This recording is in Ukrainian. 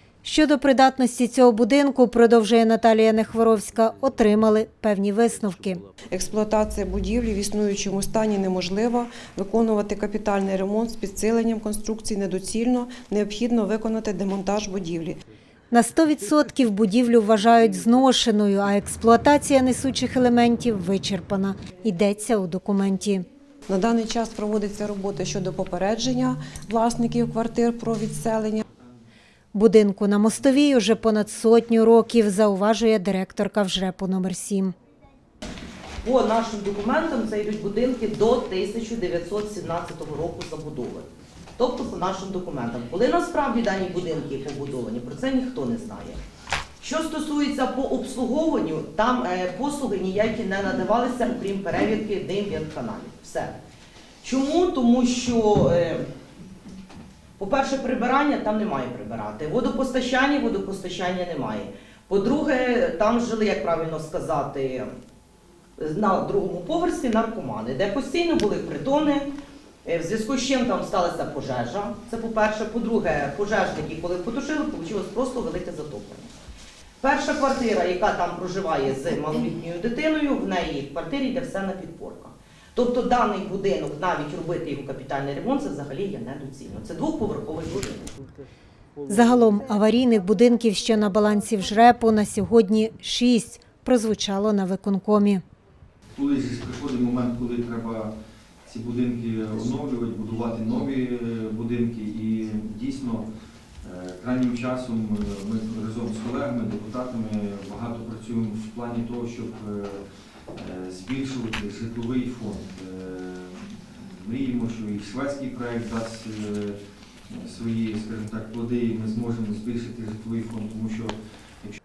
Щодо придатності цього будинку, продовжує Наталія Нехворовська, отримали певні висновки. Експлуатація будівлі в існуючому стані неможлива. Виконувати капітальний ремонт з підсиленням конструкцій недоцільно. Необхідно виконати демонтаж будівлі. На 100% будівлю вважають зношеною, а експлуатація несучих елементів вичерпана. Йдеться у документі. На даний час проводиться робота щодо попередження власників квартир про відселення. Будинку на мостовій уже понад сотню років, зауважує директорка ВЖРЕПу номер 7. По нашим документам це йдуть будинки до 1917 року забудови. Тобто по нашим документам. Коли насправді дані будинки побудовані, про це ніхто не знає. Що стосується по обслуговуванню, там е, послуги ніякі не надавалися, окрім перевірки дим каналів. Все. Чому? Тому що, е, по-перше, прибирання там немає прибирати. Водопостачання, водопостачання немає. По-друге, там жили, як правильно сказати, на другому поверсі наркомани, де постійно були притони. Е, В зв'язку з чим там сталася пожежа. Це по-перше. По-друге, пожежники, коли потушили, вийшло просто велике затоплення. Перша квартира, яка там проживає з малолітньою дитиною, в неї в квартирі йде все на підпорках. Тобто даний будинок, навіть робити його капітальний ремонт, це взагалі є недоцільно. Це двохповерховий будинок. Загалом аварійних будинків, що на балансі ВЖРЕПу, на сьогодні шість, прозвучало на виконкомі. Коли ж приходить момент, коли треба ці будинки оновлювати, будувати нові е, будинки, і дійсно е, крайнім часом е, ми разом з колегами, депутатами багато працюємо в плані того, щоб збільшувати житловий фонд. Е, Мріємо, що і шведський проект дасть е, свої, скажімо так, плоди, і ми зможемо збільшити житловий фонд, тому що